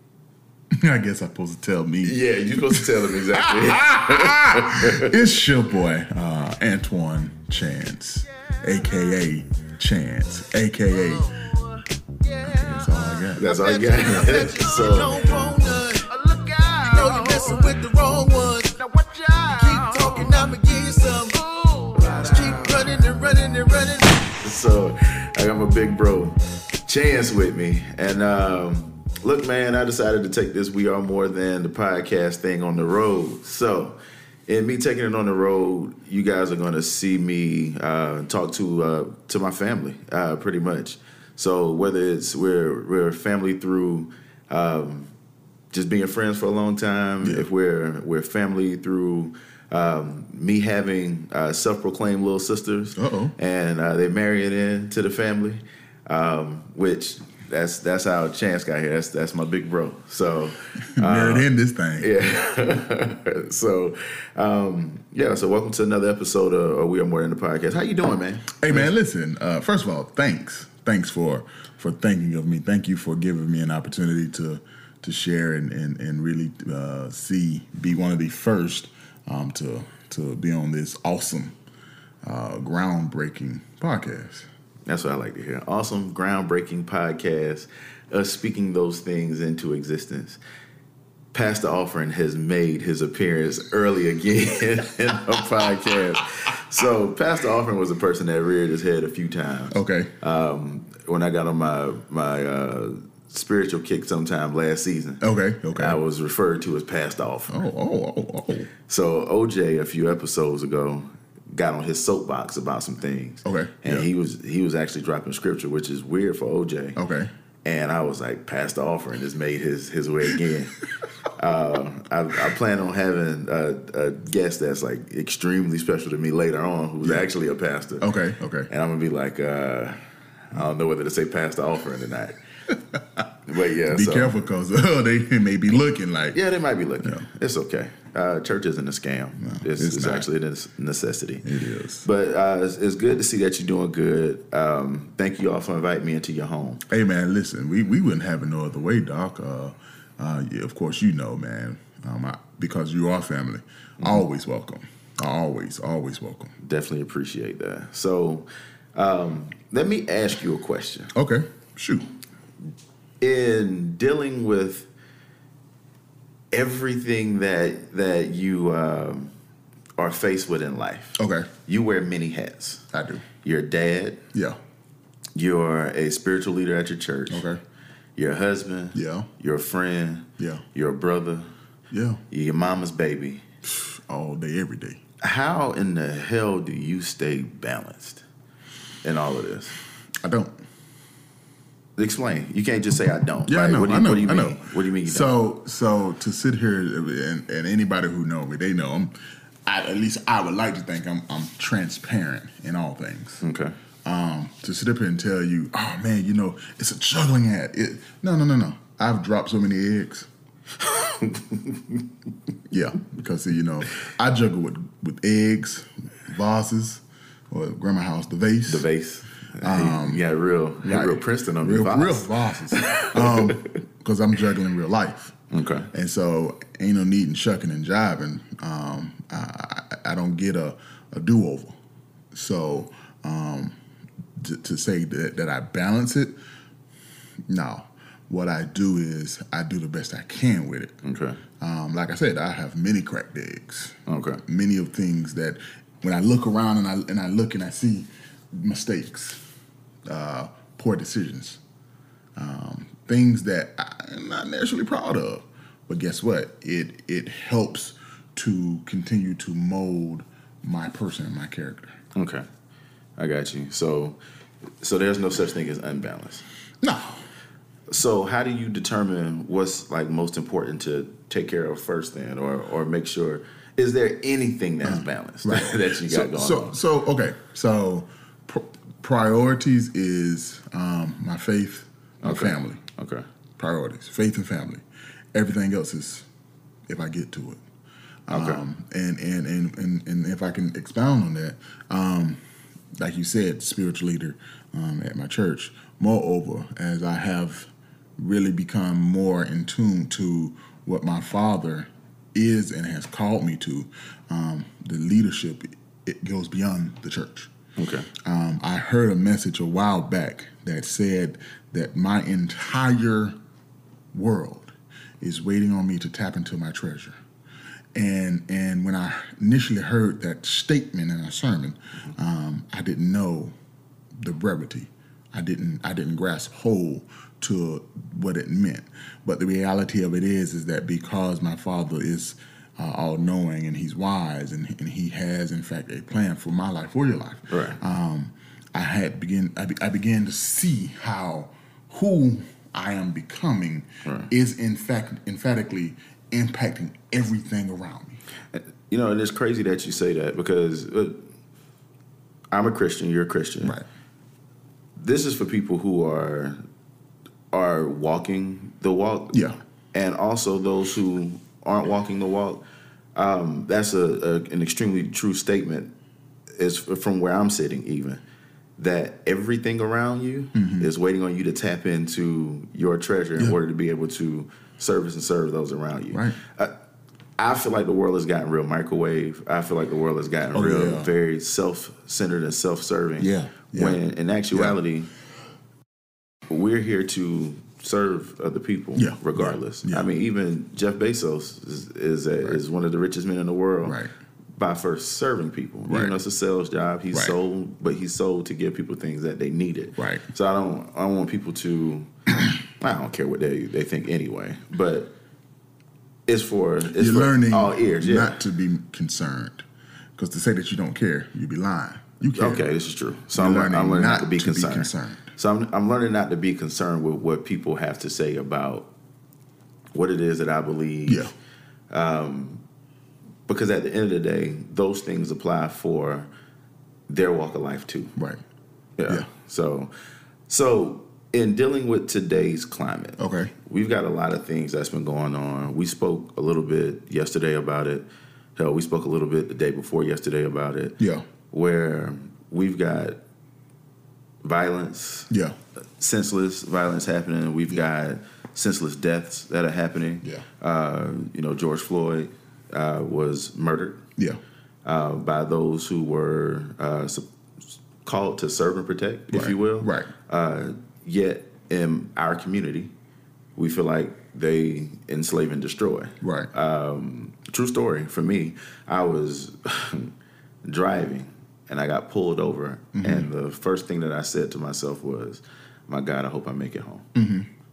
I guess I'm supposed to tell me. Yeah, you're supposed to tell him exactly. it's your boy, uh, Antoine Chance, aka Chance, aka. That's all oh, That's all I got. you got. so, Don't want none. You know you messing with the wrong ones. Keep talking, I'ma give you some. Just keep running and running and running. so I got my big bro, Chance, with me. And um, look, man, I decided to take this We Are More Than the podcast thing on the road. So, in me taking it on the road, you guys are going to see me uh, talk to uh, to my family, uh, pretty much. So whether it's we're we're family through um, just being friends for a long time, if we're we're family through um, me having uh, self-proclaimed little sisters, Uh-oh. and uh, they marrying in to the family, um, which that's that's how Chance got here. That's that's my big bro. So Married in this thing. yeah, so um, yeah. So welcome to another episode of of We Are More Than the Podcast. How you doing, man? Hey man, listen. Uh, first of all, thanks, thanks for for thinking of me. Thank you for giving me an opportunity to to share and and, and really uh, see be one of the first um, to to be on this awesome, uh, groundbreaking podcast. That's what I like to hear. Awesome, groundbreaking podcast, us speaking those things into existence. Pastor Offering has made his appearance early again in our podcast. So, Pastor Offering was a person that reared his head a few times. Okay. Um, when I got on my my uh, spiritual kick sometime last season, okay. Oh, Okay. I was referred to as Pastor Offering. oh oh oh oh. So OJ a few episodes ago got on his soapbox about some things. Okay, And yeah. Oh, he was he was actually dropping scripture, which is weird for OJ. Okay. And I was like, past the offering, just made his his way again. uh, I, I plan on having a, a guest that's like extremely special to me later on, who's actually a pastor. Okay. Okay. And I'm gonna be like, uh, I don't know whether to say past the offering or not. but yeah, Be so- careful 'cause careful, cause they may be looking like. yeah, they might be looking. It's okay. Uh, church isn't a scam. it's it's it's not. actually a necessity. It is. But uh, it's, it's good to see that you're doing good. Um, thank you all for inviting me into your home. Hey man, listen, we, we wouldn't have it no other way, Doc. Uh, uh, yeah, of course you know, man, um, I, because you are family. Mm-hmm. Always welcome. Always, always welcome. Definitely appreciate that. So um, let me ask you a question. Okay, shoot. In dealing with everything that that you um, are faced with in life, Okay, you wear many hats. I do. You're a dad. Yeah. You're a spiritual leader at your church. Okay. Your husband. Yeah. Your friend. Yeah. Your brother. Yeah. Your mama's baby. All day, every day. How in the hell do you stay balanced in all of this? I don't. Explain. You can't just say I don't. Yeah, I Like, know. What do you, I know. What do you I mean? know. What do you mean? You don't? so, so to sit here and, and anybody who know me, they know I'm. I, at least I would like to think I'm, I'm transparent in all things. okay. Hmm. um, to sit up here and tell you, oh man, you know, it's a juggling act. It, no, no, no, no. I've dropped so many eggs. yeah, because see, you know, I juggle with, with eggs, vases, or at grandma house the vase, The vase. Um, yeah, real, you got Right. real Princeton on real, your real vase. vases, because I'm juggling real life. Okay. And so ain't no need in shucking and jiving. Um, I, I, I don't get a, a do over. So um, to, to say that, that I balance it, no. What I do is I do the best I can with it. Okay. Um, like I said, I have many cracked eggs Okay. many of things that when I look around and I and I look and I see mistakes, uh, poor decisions, um, things that I'm not naturally proud of. But guess what? It it helps to continue to mold my person and my character. Okay. I got you. So, so there's no such thing as unbalanced. No, So how do you determine what's like most important to take care of first then or or make sure is there anything that's balanced that you got going Uh, so, so, on? So okay, so pr- priorities is um, my faith, my Okay. family. Okay. priorities, faith and family. Everything else is if I get to it. Okay. Um, and, and, and, and, and if I can expound on that, um, like you said, spiritual leader um, at my church. Moreover, as I have really become more in tune to what my father is and has called me to, um, the leadership it goes beyond the church Okay. um, I heard a message a while back that said that my entire world is waiting on me to tap into my treasure. And and when I initially heard that statement in a sermon, um, I didn't know the brevity. I didn't I didn't grasp whole to what it meant. But the reality of it is is that because my father is uh, all knowing and he's wise and, and he has in fact a plan for my life for your life. Right. Um, I had begin I, be, I began to see how who I am becoming Right. is in fact emphatically impacting everything around me. You know, and it's crazy that you say that because uh, I'm a Christian. You're a Christian. This is for people who are are walking the walk. Yeah. And also those who aren't walking the walk. Um, that's a, a an extremely true statement. Is from where I'm sitting even that everything around you is waiting on you to tap into your treasure in Mm-hmm. Yeah. order to be able to service and serve those around you. Uh, Right. I feel like the world has gotten real microwave. I feel like the world has gotten Oh, real yeah. very self centered and self serving. Yeah, yeah. When in actuality, we're here to serve other people Yeah, regardless. yeah, yeah. I mean, even Jeff Bezos is is, a, is one of the richest men in the world Right. by first serving people. You Right. know, it's a sales job. He Right. sold, but he sold to give people things that they needed. Right. So I don't I don't want people to I don't care what they they think anyway, but it's for it's You're for learning all ears, yeah. not to be concerned. Because to say that you don't care, you'd be lying. You care. Okay, this is true. So You're I'm learning, I'm learning learning not, not to be to be concerned. concerned. So I'm, I'm learning not to be concerned with what people have to say about what it is that I believe. Yeah. Because at the end of the day, those things apply for their walk of life too. Right. Yeah. Yeah. So, so in dealing with today's climate, Okay. we've got a lot of things that's been going on. We spoke a little bit yesterday about it. Hell, we spoke a little bit the day before yesterday about it. Yeah. Where we've got violence, Yeah. senseless violence happening. We've got senseless deaths that are happening. Yeah. Uh, you know, George Floyd uh, was murdered Yeah. uh, by those who were uh, sup- called to serve and protect, if Right, you will. right. Uh, yet in our community, we feel like they enslave and destroy. Right. Uh, True story for me, I was driving and I got pulled over, and the first thing that I said to myself was, "My God, I hope I make it home."